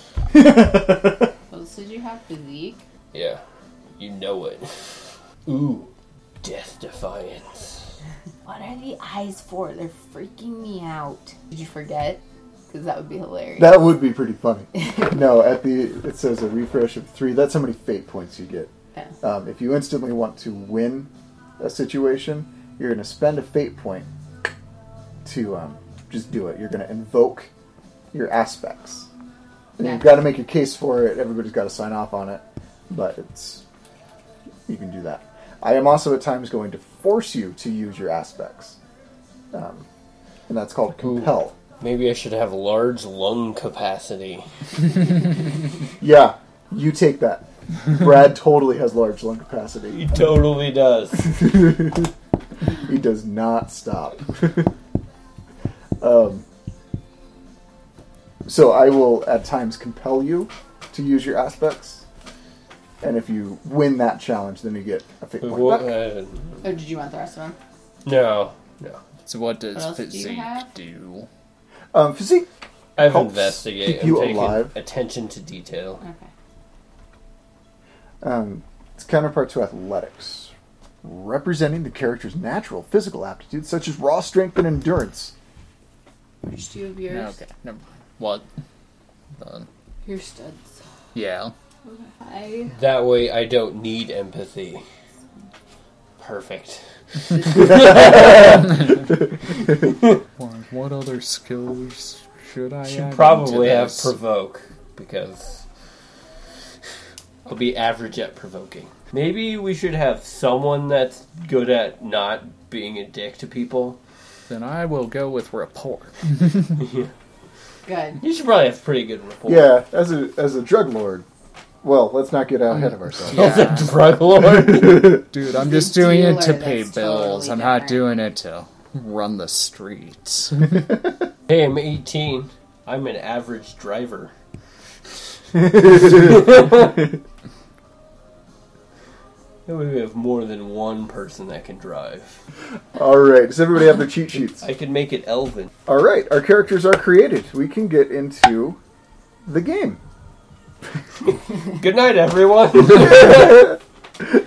What else did you have? Physique? Yeah, you know it. Ooh, death defiance. What are the eyes for? They're freaking me out. Did you forget? Because that would be hilarious. That would be pretty funny. no, at the it says a refresh of three. That's how many fate points you get. Yeah. Um, if you instantly want to win a situation, you're going to spend a fate point to um, just do it. You're going to invoke your aspects. And Yeah. You've got to make your case for it. Everybody's got to sign off on it, but it's you can do that. I am also at times going to force you to use your aspects, um, and that's called compel. Maybe I should have large lung capacity. Yeah, you take that. Brad totally has large lung capacity. He totally does. He does not stop. um, so I will at times compel you to use your aspects, and if you win that challenge, then you get a fate Wha- point. back. uh, Oh, did you want the rest of them? no, no. So what What does else do you physique have? do? Um, physique. I've Helps investigated. keep you I'm taking alive. Attention to detail. Okay. Um, it's counterpart to athletics, representing the character's natural physical aptitudes, such as raw strength and endurance. Which two of yours? Okay. Never mind. What? The- Your studs. yeah. I. That way, I don't need empathy. Perfect. What, what other skills should I add Should into probably have this? provoke because I'll be average at provoking. Maybe we should have someone that's good at not being a dick to people. Then I will go with rapport. Good. You should probably have pretty good rapport. Yeah, as a as a drug lord. Well, let's not get ahead of ourselves. As a Yeah. drug lord. Dude, I'm He's a just doing it to dealer, pay that's bills. totally I'm not doing different. it to run the streets. hey, I'm 18. I'm an average driver. That way we have more than one person that can drive. All right. Does everybody have their cheat sheets? I could make it Elvin. All right. Our characters are created. We can get into the game. Good night, everyone.